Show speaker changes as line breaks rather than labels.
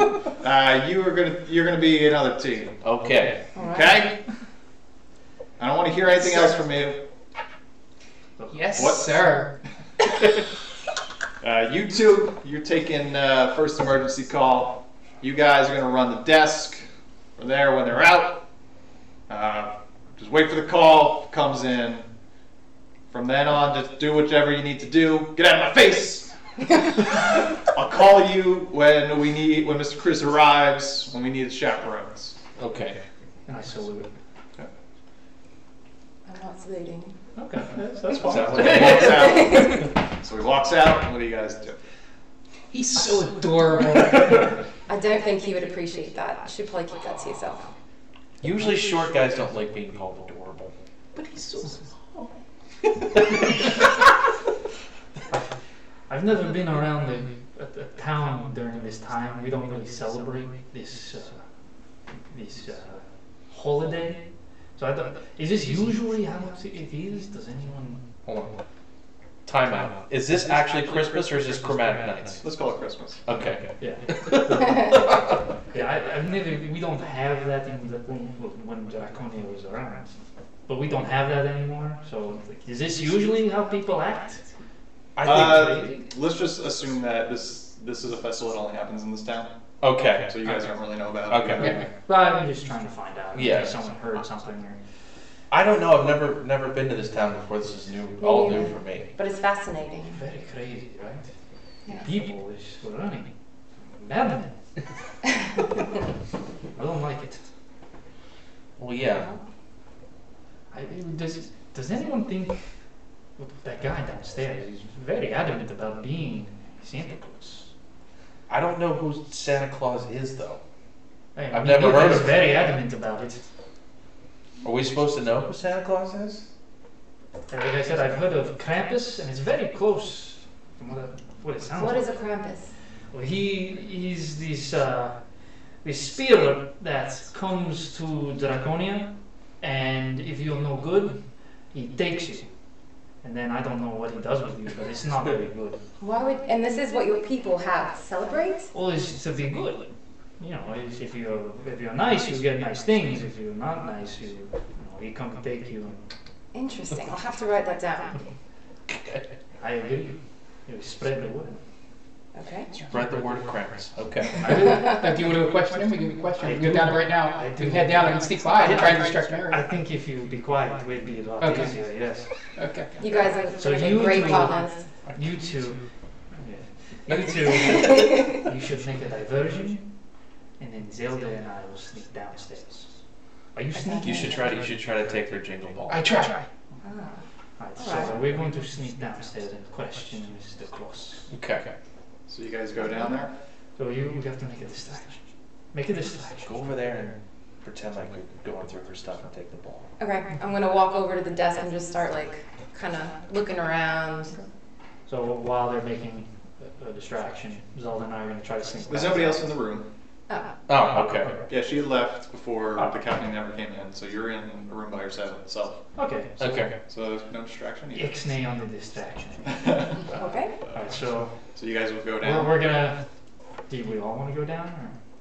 uh, you are gonna you're gonna be another team.
Okay.
Okay. I don't want to hear anything else from you.
Yes,
What?
sir.
Uh, you two, you're taking uh, first emergency call. You guys are going to run the desk. We're there when they're out. Uh, just wait for the call, comes in. From then on, just do whatever you need to do. Get out of my face! I'll call you when we need when Mr. Chris arrives, when we need chaperones.
Okay.
and I salute.
I'm not saluting.
Okay, that's, that's
So he walks out. So he walks out. What do you guys do?
He's so adorable.
I don't think he would appreciate that. You should probably keep that to yourself.
Usually short guys don't like being called adorable.
but he's so small.
I've never been around a, a, a town during this time. We don't really celebrate this uh, this uh, holiday, So I thought, uh, is this usually how it's, it is? Does anyone?
Hold on. Timeout. Is this actually Christmas or is this Chromatic Nights?
Let's call it Christmas.
Okay.
Yeah, yeah. I, I've never. We don't have that in the when when Draconia was around, but we don't have that anymore. So like, is this usually how people act?
I
Uh,
think.
let's just assume that this this is a festival that only happens in this town,
okay.
so you guys don't really know about it.
Okay.
Yeah.
But I'm just trying to find out. in
Yeah.
case someone heard something. Or,
I don't know. I've never never been to this town before. This is new, all new for me.
But it's fascinating.
very crazy, right?
Yeah.
People is running mad. I don't like it.
Well, yeah.
I, does does anyone think that guy downstairs is very adamant about being Santa Claus?
I don't know who Santa Claus is though.
I
I've never heard
He's
of it.
very adamant about it.
Are we supposed to know who Santa Claus is?
And Like I said, I've heard of Krampus, and it's very close from what, I, what it sounds
What
like.
is a Krampus?
Well, he he's this uh, this spirit that comes to Draconia, and if you're no good, he takes you. And then I don't know what he does with you, but it's not very good.
Why would and this is what your people have to celebrate?
Well, it's to be good. You know, it's, if you're if you're nice, you get nice things. If you're not nice, you, you know, he come take you.
Interesting. I'll have to write that down.
I agree. You spread the word.
Okay.
Spread the word of Krampus. Okay.
I really,
Like, do you want to do a question? We can do a question. We can go down it right now.
I
We
do.
can head down and sneak by and try and distract
I
Mary.
think if you be quiet, it would be a lot
Okay.
easier. Yes.
Okay.
You guys are
So
gonna be
you
great
two-
partners.
You two, yeah. you two, you should make a diversion, and then Zelda and I will sneak downstairs. Are you sneaking?
You should try to you should try to take their jingle ball.
I try.
Ah.
Alright, so
Alright.
we're going to sneak downstairs and question Mr. Cross.
Okay.
So you guys go down there.
So you would have to make a distraction. Make a distraction.
Go over there and pretend like we're going through her stuff and take the ball.
Okay. I'm gonna walk over to the desk and just start like kind of looking around.
So while they're making a, a distraction, Zelda and I are going to try to sneak.
There's
back.
nobody else in the room.
Oh.
Oh, okay.
Yeah, she left before the captain never came in, so you're in a room by yourself.
Okay. So
Okay.
So no distraction either.
Ixnay on the distraction.
Okay.
Alright, so
so you guys will go
we're,
down.
we're gonna. Do we all want to go down?